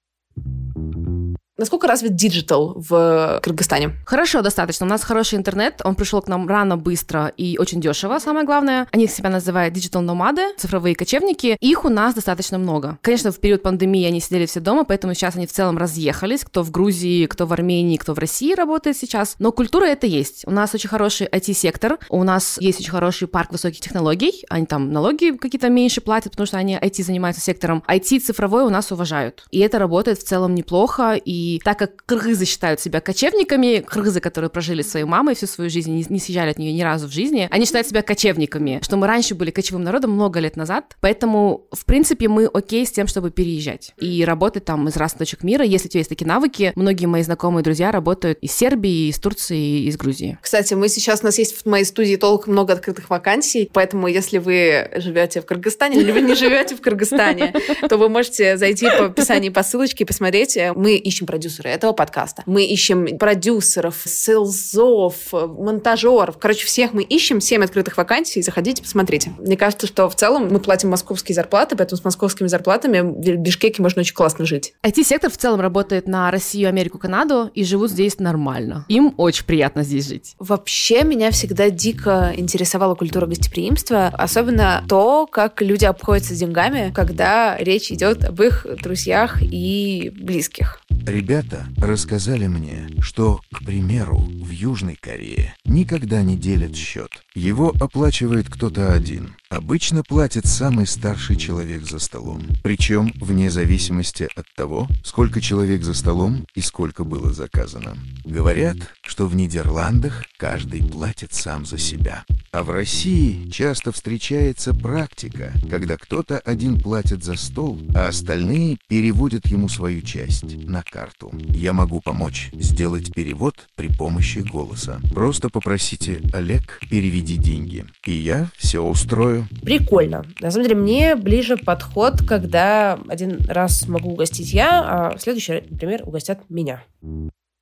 Насколько развит диджитал в Кыргызстане? Хорошо, достаточно. У нас хороший интернет, он пришел к нам рано, быстро и очень дешево, самое главное. Они себя называют диджитал-номады, цифровые кочевники. Их у нас достаточно много. Конечно, в период пандемии они сидели все дома, поэтому сейчас они в целом разъехались, кто в Грузии, кто в Армении, кто в России работает сейчас. Но культура это есть. У нас очень хороший IT-сектор, у нас есть очень хороший парк высоких технологий, они там налоги какие-то меньше платят, потому что они IT занимаются сектором. IT цифровой у нас уважают. И это работает в целом неплохо, и и так как кыргызы считают себя кочевниками, кыргызы, которые прожили своей мамой всю свою жизнь, не, не съезжали от нее ни разу в жизни, они считают себя кочевниками, что мы раньше были кочевым народом много лет назад, поэтому, в принципе, мы окей с тем, чтобы переезжать и работать там из разных точек мира, если у тебя есть такие навыки. Многие мои знакомые друзья работают из Сербии, из Турции, из Грузии. Кстати, мы сейчас, у нас есть в моей студии толк много открытых вакансий, поэтому если вы живете в Кыргызстане или вы не живете в Кыргызстане, то вы можете зайти по описанию по ссылочке и посмотреть. Мы ищем продюсеры этого подкаста. Мы ищем продюсеров, селзов, монтажеров. Короче, всех мы ищем, 7 открытых вакансий. Заходите, посмотрите. Мне кажется, что в целом мы платим московские зарплаты, поэтому с московскими зарплатами в Бишкеке можно очень классно жить. IT-сектор в целом работает на Россию, Америку, Канаду и живут здесь нормально. Им очень приятно здесь жить. Вообще меня всегда дико интересовала культура гостеприимства, особенно то, как люди обходятся с деньгами, когда речь идет об их друзьях и близких. Ребята рассказали мне, что, к примеру, в Южной Корее никогда не делят счет. Его оплачивает кто-то один. Обычно платит самый старший человек за столом. Причем вне зависимости от того, сколько человек за столом и сколько было заказано. Говорят, что в Нидерландах каждый платит сам за себя. А в России часто встречается практика, когда кто-то один платит за стол, а остальные переводят ему свою часть на карту. Я могу помочь сделать перевод при помощи голоса. Просто попросите Олег, переведи деньги, и я все устрою. Прикольно. На самом деле, мне ближе подход, когда один раз могу угостить я, а в следующий, например, угостят меня.